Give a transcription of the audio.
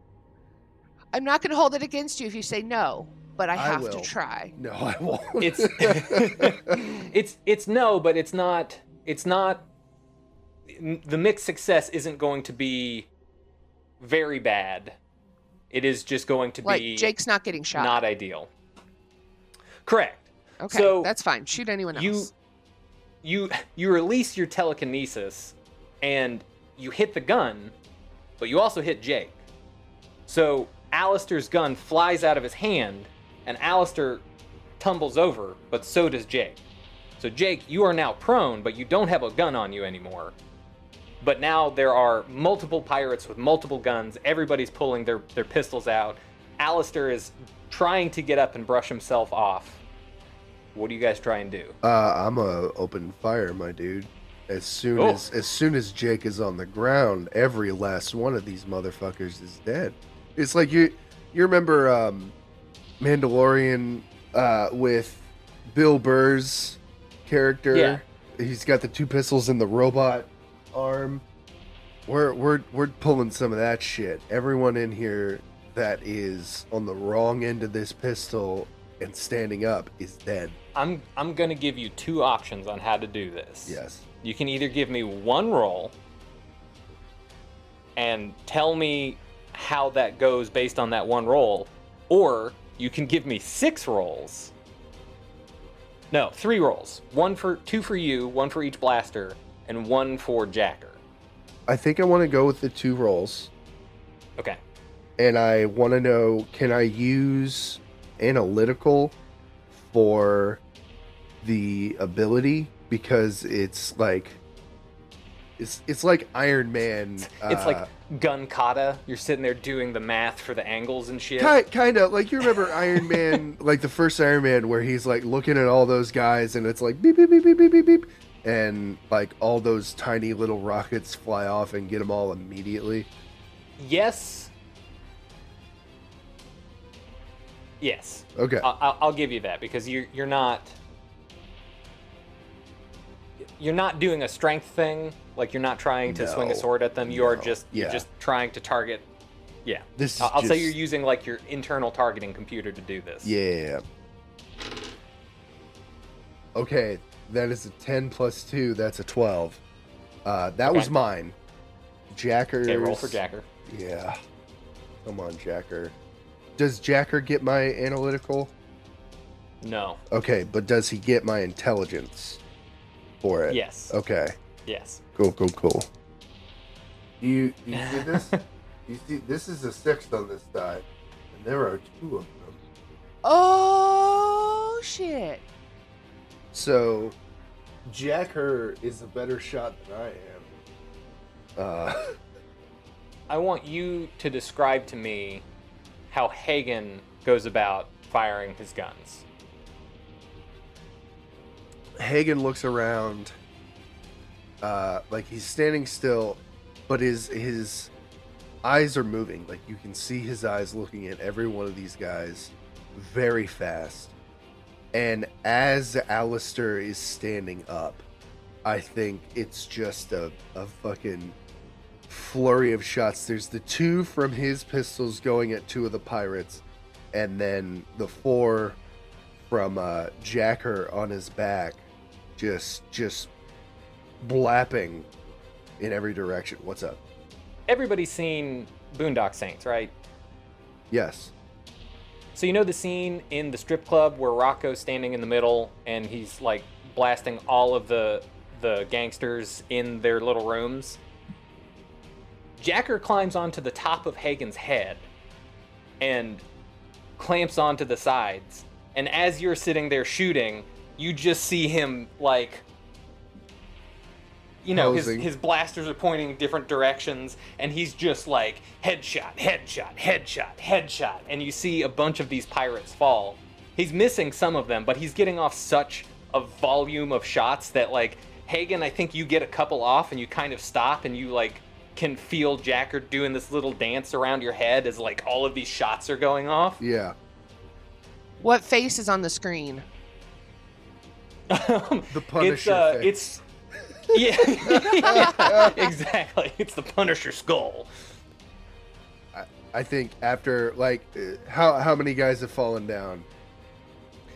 I'm not going to hold it against you if you say no, but I I have will. to try. No, I won't. it's it's it's no, but it's not. It's not. The mixed success isn't going to be very bad. It is just going to Like be Jake's not getting shot. not ideal. Correct. Okay, so that's fine. Shoot anyone else. You you you release your telekinesis and you hit the gun, but you also hit Jake. So Alistair's gun flies out of his hand and Alistair tumbles over, but so does Jake. So Jake, you are now prone, but you don't have a gun on you anymore. But now there are multiple pirates with multiple guns. Everybody's pulling their, their pistols out. Alistair is trying to get up and brush himself off. What do you guys try and do? Uh, I'm a open fire, my dude. As soon Oh. as as soon as Jake is on the ground, every last one of these motherfuckers is dead. It's like you you remember um, Mandalorian uh, with Bill Burr's character. Yeah. He's got the two pistols in the robot arm. We're we're we're pulling some of that shit. Everyone in here that is on the wrong end of this pistol and standing up is dead. I'm I'm gonna give you two options on how to do this. Yes. You can either give me one roll and tell me how that goes based on that one roll, or you can give me six rolls. No, three rolls. One for two for you, one for each blaster, and one for Jacker. I think I want to go with the two rolls, Okay. and I want to know can I use analytical for the ability because it's like it's it's like Iron Man. It's uh, like gun kata. You're sitting there doing the math for the angles and shit. Kind, kind of like you remember Iron Man, like the first Iron Man, where he's like looking at all those guys, and it's like beep beep beep beep beep beep beep, and like all those tiny little rockets fly off and get them all immediately. Yes. Yes. Okay, I- I'll, I'll give you that because you're you're not you're not doing a strength thing. Like you're not trying to swing a sword at them. You are No. just you're Yeah. just trying to target. Yeah. this I'll, I'll say you're using like your internal targeting computer to do this. Yeah. Okay, that is a 10 plus 2. That's a 12. Uh, that was mine. Jacker. Okay, roll for Jacker. Yeah. Come on, Jacker. Does Jacker get my analytical? No. Okay, but does he get my intelligence for it? Yes. Okay. Yes. Cool, cool, cool. Do you, do you see this? you see, this is a sixth on this die, and there are two of them. oh shit! So, Jacker is a better shot than I am. Uh, I want you to describe to me how Hagen goes about firing his guns. Hagen looks around, uh, like he's standing still, but his his eyes are moving. Like you can see his eyes looking at every one of these guys very fast. And as Alistair is standing up, I think it's just a, a fucking flurry of shots. There's the two from his pistols going at two of the pirates, and then the four from uh, Jacker on his back, just just blapping in every direction. What's up? Everybody's seen Boondock Saints, right? Yes. So you know the scene in the strip club where Rocco's standing in the middle and he's like blasting all of the the gangsters in their little rooms. Jacker climbs onto the top of Hagen's head and clamps onto the sides. And as you're sitting there shooting, you just see him like you know, his, his blasters are pointing different directions, and he's just like headshot, headshot, headshot, headshot, and you see a bunch of these pirates fall, he's missing some of them, but he's getting off such a volume of shots that like Hagen, I think you get a couple off and you kind of stop and you like can feel Jacker doing this little dance around your head as like all of these shots are going off. Yeah. What face is on the screen? the The Punisher It's uh, face. it's yeah, exactly. It's the Punisher skull. I think after like uh, how how many guys have fallen down?